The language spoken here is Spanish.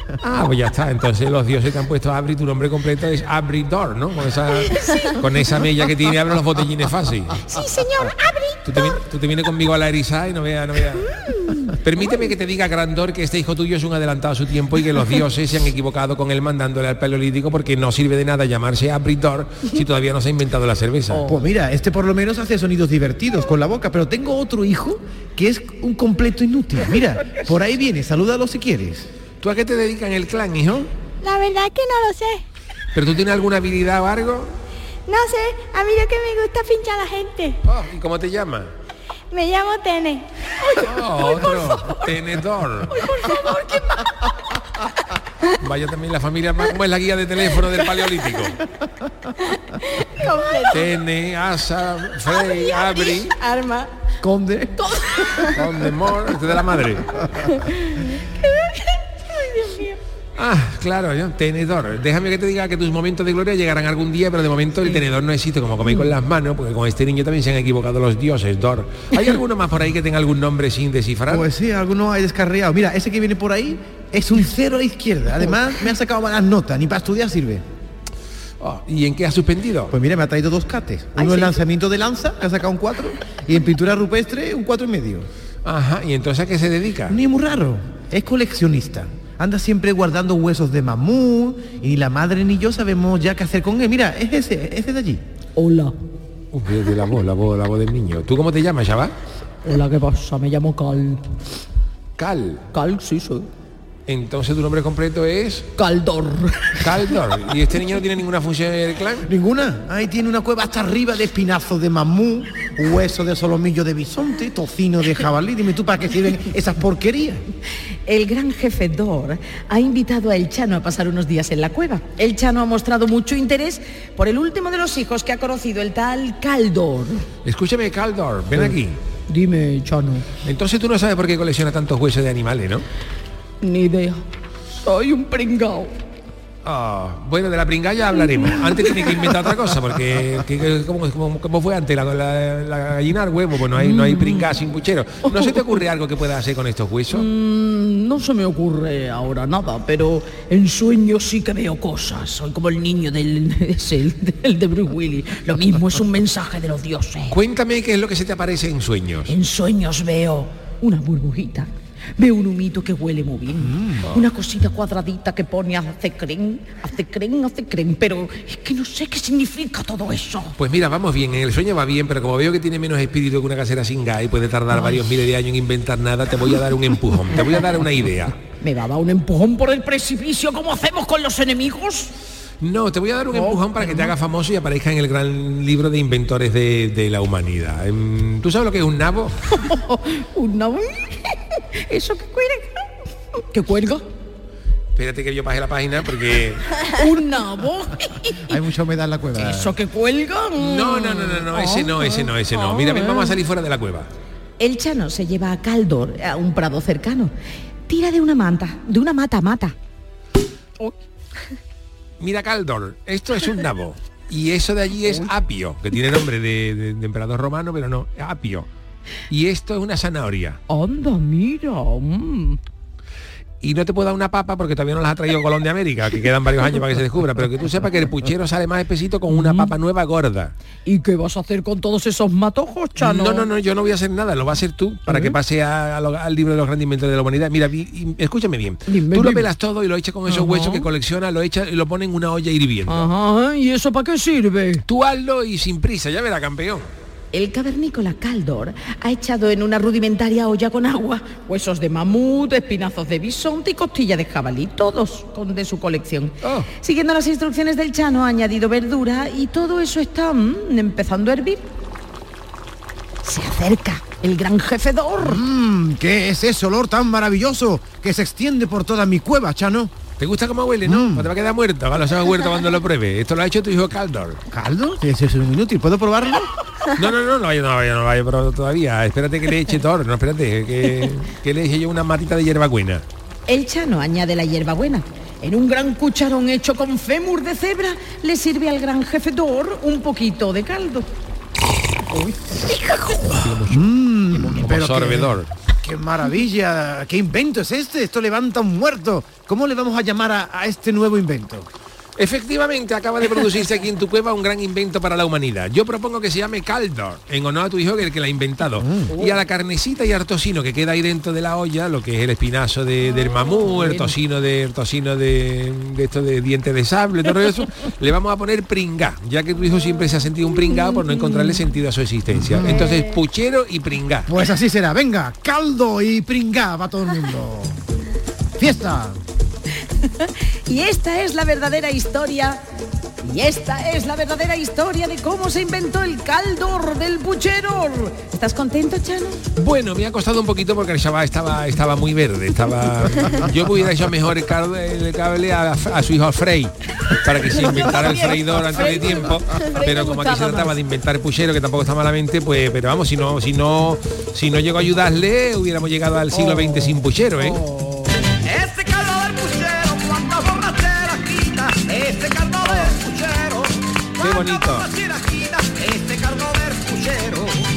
Ah, pues ya está. Entonces los dioses te han puesto Abri, tu nombre completo es Abridor, ¿no? Con esa, con esa mella que tiene, abre los botellines fácil. Sí, señor, Tú abrí. te, vin- tú te vienes conmigo a la erizada y no veas, no veas. Permíteme que te diga, Grandor, que este hijo tuyo es un adelantado a su tiempo y que los dioses se han equivocado con él mandándole al paleolítico porque no sirve de nada llamarse abridor si todavía no se ha inventado la cerveza. Pues mira, este por lo menos hace sonidos divertidos con la boca, pero tengo otro hijo que es un completo inútil. Mira, por ahí viene, salúdalo si quieres. ¿Tú a qué te dedicas en el clan, hijo? La verdad es que no lo sé. ¿Pero tú tienes alguna habilidad o algo? No sé, a mí lo que me gusta es pinchar a la gente. Oh, ¿Y cómo te llamas? Me llamo Tene. Oh, otro. Tenedor. Vaya también la familia, ¿cómo es la guía de teléfono del paleolítico? Tene, Asa, Frey, Abri, Arma. Conde. Condemor, este de la madre. Ah, claro, yo, tenedor. Déjame que te diga que tus momentos de gloria llegarán algún día, pero de momento el tenedor no existe, como coméis con las manos, porque con este niño también se han equivocado los dioses, Dor. ¿Hay alguno más por ahí que tenga algún nombre sin descifrar? Pues sí, algunos hay descarriado. Mira, ese que viene por ahí es un cero a la izquierda. Además, me ha sacado malas notas, ni para estudiar sirve. Ah, ¿Y en qué ha suspendido? Pues mira, me ha traído dos cates. Ah, Uno Ay, el sí. lanzamiento de lanza, que ha sacado un 4, y en pintura rupestre un cuatro y medio. Ajá, ¿y entonces a qué se dedica? Ni muy raro, es coleccionista. Anda siempre guardando huesos de mamú y ni la madre ni yo sabemos ya qué hacer con él. Mira, es ese, ese de allí. Hola, Uy, de- de la voz, la voz, la voz del niño. ¿Tú cómo te llamas, chaval? hola, ¿qué pasa? Me llamo Cal. Cal. Cal, sí, soy. Entonces tu nombre completo es Caldor. Caldor. ¿Y este niño no tiene ninguna función en el clan? ¿Ninguna? Ahí tiene una cueva hasta arriba de espinazos de mamú, huesos de solomillo de bisonte, tocino de jabalí. Dime tú para qué sirven esas porquerías. El gran jefe Dor ha invitado a El Chano a pasar unos días en la cueva. El Chano ha mostrado mucho interés por el último de los hijos que ha conocido, el tal Caldor. Escúchame, Caldor, ven aquí. Dime, Chano. Entonces tú no sabes por qué colecciona tantos huesos de animales, ¿no? Ni idea. Soy un pringao. Ah, bueno, de la pringalla hablaremos. Antes tiene que inventar otra cosa, porque que- que- ¿cómo, cómo- cómo fue antes? La, la- la gallina al huevo, pues no hay, Mm. no hay pringada sin puchero. ¿No se te ocurre algo que puedas hacer con estos huesos? Mm, no se me ocurre ahora nada, pero en sueños sí que veo cosas. Soy como el niño del ese, el, del de Bruce Willis. Lo mismo es un mensaje de los dioses. Cuéntame qué es lo que se te aparece en sueños. En sueños veo una burbujita. Veo un humito que huele muy bien. Una cosita cuadradita que pone hace creen, hace creen, hace creen. Pero es que no sé qué significa todo eso. Pues mira, vamos bien, en el sueño va bien, pero como veo que tiene menos espíritu que una casera sin gas y puede tardar varios miles de años en inventar nada, te voy a dar un empujón, te voy a dar una idea. ¿Me daba un empujón por el precipicio como hacemos con los enemigos? No, te voy a dar un empujón para que te haga famoso y aparezca en el gran libro de inventores de, de la humanidad. Em, ¿Tú sabes lo que es un nabo? ¿Un nabo? ¿Eso que cuelga? ¿Que cuelga? Espérate que yo pase la página porque... ¿Un nabo? Hay mucha humedad en la cueva. ¿Eso que cuelga? Mm. No, no, no, no, no, ese no, ese no, ese no. Mira, ven, vamos a salir fuera de la cueva. El Chano se lleva a Caldor a un prado cercano. Tira de una manta, de una mata mata. Mira, Caldor, esto es un nabo. Y eso de allí es apio, que tiene nombre de, de- de emperador romano, pero no, apio. Y esto es una zanahoria. Anda, mira. mm. Y no te puedo dar una papa porque todavía no las ha traído Colón de América, que quedan varios años para que se descubra, pero que tú sepas que el puchero sale más espesito con una papa nueva gorda. Mm. ¿Y qué vas a hacer con todos esos matojos, Chano? ¿Eh? No, no, no, yo no voy a hacer nada, lo va a hacer tú para que pase a- a lo- al libro de los grandes inventores de la humanidad. Mira, vi- y- escúchame bien. tú lo dime. pelas todo y lo echas con esos huesos que colecciona, lo echas y lo pones en una olla hirviendo. Ajá, ¿y eso para qué sirve? Tú hazlo y sin prisa, ya verá, campeón. El cavernícola Caldor ha echado en una rudimentaria olla con agua huesos de mamut, espinazos de bisonte y costilla de jabalí, todos con de su colección. Siguiendo las instrucciones del Chano ha añadido verdura y todo eso está mm, empezando a hervir. Se acerca el gran jefe Dor. Mm, ¿Qué es ese olor tan maravilloso que se extiende por toda mi cueva, Chano? Mm. ¿Te gusta cómo huele, no? Pues Te va a quedar muerto, ahora lo sabes muerto cuando lo pruebe. Esto lo ha hecho tu hijo Caldor. ¿Caldo? Ese es un inútil, ¿puedo probarlo? No, no, no, no vaya, no vaya, no vaya pero todavía. Espérate que le eche Thor, no, espérate, que, que le eche yo una matita de hierbabuena. El Chano añade la hierbabuena. En un gran cucharón hecho con fémur de cebra le sirve al gran jefe Dor un poquito de caldo. Mm. Mmm, Como sorbedor. ¡Qué maravilla! ¿Qué invento es este? Esto levanta un muerto. ¿Cómo le vamos a llamar a, a este nuevo invento? Efectivamente, acaba de producirse aquí en tu cueva un gran invento para la humanidad. Yo propongo que se llame Caldor, en honor a tu hijo que es el que la ha inventado. Y a la carnecita y al tocino que queda ahí dentro de la olla, lo que es el espinazo de- del mamú, el tocino de, el tocino de, de esto de dientes de sable, todo eso, le vamos a poner pringá, ya que tu hijo siempre se ha sentido un pringá por no encontrarle sentido a su existencia. Entonces, puchero y pringá. Pues así será. Venga, caldo y pringá va todo el mundo. ¡Fiesta! Y esta es la verdadera historia. Y esta es la verdadera historia de cómo se inventó el caldor del puchero. ¿Estás contento, Chano? Bueno, me ha costado un poquito porque el chaval estaba, estaba muy verde, estaba... Yo hubiera hecho mejor el cable, el cable a, a su hijo Frey, para que se inventara el freidor antes de tiempo, pero como aquí se trataba de inventar el puchero, que tampoco está malamente, pues, pero vamos, si no, si no, si no llego a ayudarle, hubiéramos llegado al siglo XX sin puchero, ¿eh? Este caldo del puchero, cuántas borracheras quita. Este caldo del puchero, Qué bonito. borracheras quita. Este caldo del puchero.